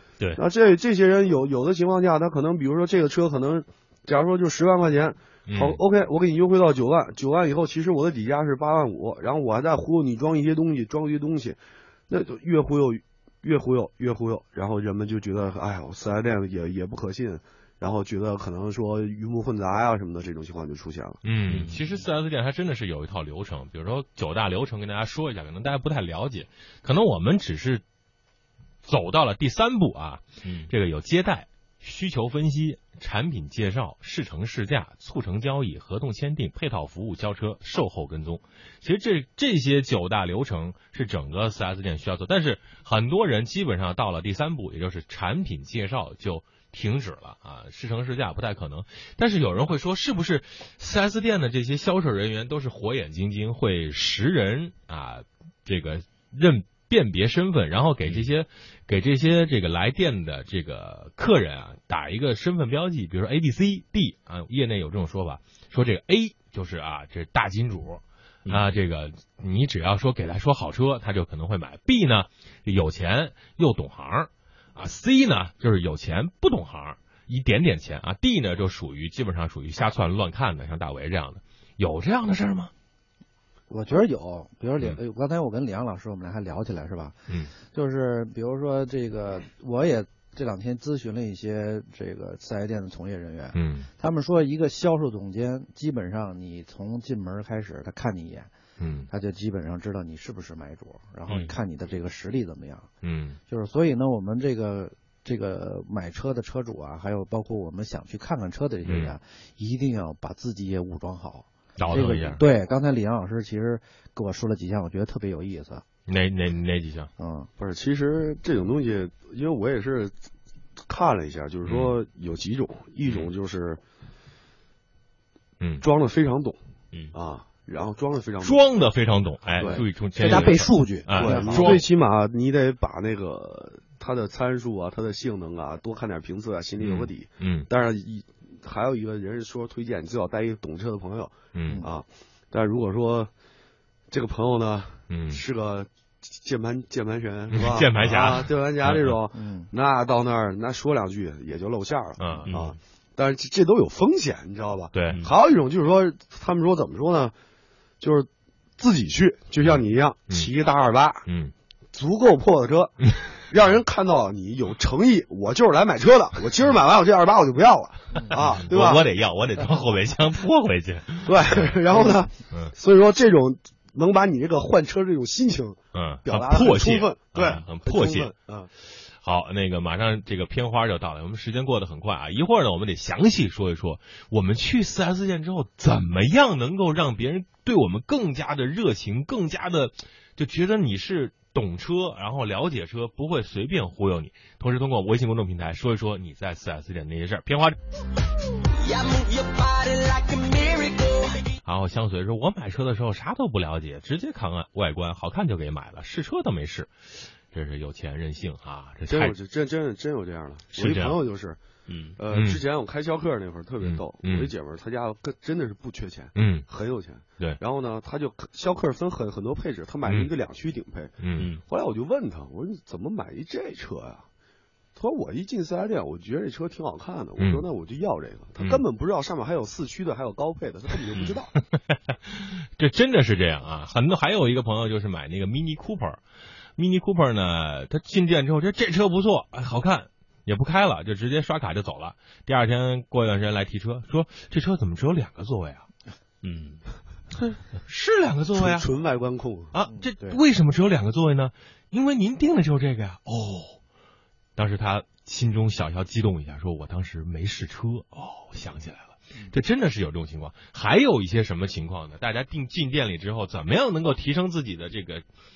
对那啊这这些人有有的情况下，他可能比如说这个车可能，假如说就十万块钱，嗯好、OK，我给你优惠到九万，九万以后其实我的底价是八万五，然后我还在忽悠你装一些东西，装一些东西，那就越忽悠越忽悠越忽悠，然后人们就觉得哎呦，四 S 店也也不可信，然后觉得可能说鱼目混杂呀、什么的这种情况就出现了。嗯，其实四 S 店它真的是有一套流程，比如说九大流程跟大家说一下，可能大家不太了解，可能我们只是走到了第三步啊，嗯这个有接待、需求分析、产品介绍、试乘试驾、促成交易、合同签订、配套服务、交车、售后跟踪。其实这这些九大流程是整个 4S 店需要做，但是很多人基本上到了第三步，也就是产品介绍就停止了啊，试乘试驾不太可能。但是有人会说，是不是 4S 店的这些销售人员都是火眼金睛，会识人啊，这个认辨别身份，然后给这些给这些这个来电的这个客人啊打一个身份标记，比如说 A、B、C、D 啊，业内有这种说法，说这个 A 就是啊这大金主。啊，这个你只要说给他说好车，他就可能会买。B 呢，有钱又懂行，啊，C 呢就是有钱不懂行，一点点钱啊。D 呢就属于基本上属于瞎窜乱看的，像大为这样的，有这样的事儿吗？我觉得有，比如李，呃刚才我跟李阳老师我们俩还聊起来是吧？嗯就是比如说这个，我也这两天咨询了一些这个四 S 店的从业人员，嗯他们说一个销售总监基本上你从进门开始，他看你一眼，嗯他就基本上知道你是不是买主，然后嗯看你的这个实力怎么样。嗯就是所以呢，我们这个。这个买车嗯的车主啊，还有包括我们想去看看车的这些人啊，一定要把自己也武装好，倒这腾个一下，对，刚才李阳老师其实跟我说了几项，我觉得特别有意思。哪哪哪几项？嗯，不是，其实这种东西，因为我也是看了一下，就是说有几种，一种就是嗯，装的非常懂，嗯啊，然后装的非常懂装的非常懂，哎，对注意从前给大家背数据，啊对，对你好最起码你得把那个它的参数啊、它的性能啊，多看点评测啊，心里有个底。嗯当然，一还有一个人是说推荐，你最好带一个懂车的朋友嗯啊。但如果说这个朋友呢嗯，是个键盘键 盘侠是吧？键盘侠啊键盘侠这种，嗯，那到那儿那说两句也就露馅儿了嗯啊。但是这这都有风险，你知道吧？对，嗯还有一种就是说，他们说怎么说呢？就是自己去，就像你一样嗯骑个大二八，嗯足够破的车， 让人看到你有诚意。我就是来买车的，我今儿买完我这二八我就不要了啊，对吧嗯我？我得要，我得装后备箱拖回去，对， 然后呢嗯，所以说这种能把你这个换车这种心情嗯，表很达得很迫切，充分，对嗯，很迫切，啊，好，那个马上这个片花就到了，我们时间过得很快啊，一会儿呢，我们得详细说一说我们去四 S 店之后，怎么样能够让别人对我们更加的热情，更加的呃就觉得你是懂车，然后了解车，不会随便忽悠你。同时通过微信公众平台说一说你在四 S 店那些事儿。片花， Yeah, move your body like a miracle. 然后香水说，我买车的时候啥都不了解，直接看外外观好看就给买了，试车都没试，真是有钱任性啊！这真太有这真真真有这样的。是我一这朋样友就是，嗯，呃，嗯之前我开逍客那会儿特别嗯逗，嗯我一姐们儿她家跟真的是不缺钱，嗯很有钱。对然后呢，她就逍客分很很多配置，她买了一个两驱顶配，嗯后来我就问他，我说你怎么买一这车呀、他说我一进四 S 店，我觉得这车挺好看的，我嗯说那我就要这个。他嗯根本不知道上面还有四驱的，还有高配的，他根本就不知道。这真的是这样啊！很多还有一个朋友就是买那个 Mini Cooper，Mini Cooper 呢，他进店之后这这车不错，哎，好看，也不开了，就直接刷卡就走了。第二天过一段时间来提车，说这车怎么只有两个座位啊？嗯， 是两个座位纯啊！纯外观控，啊，这对为什么只有两个座位呢？因为您订的就是这个呀、哦，当时他心中小小激动一下，说我当时没试车。哦，我想起来了。这真的是有这种情况，还有一些什么情况呢？大家进进店里之后，怎么样能够提升自己的这个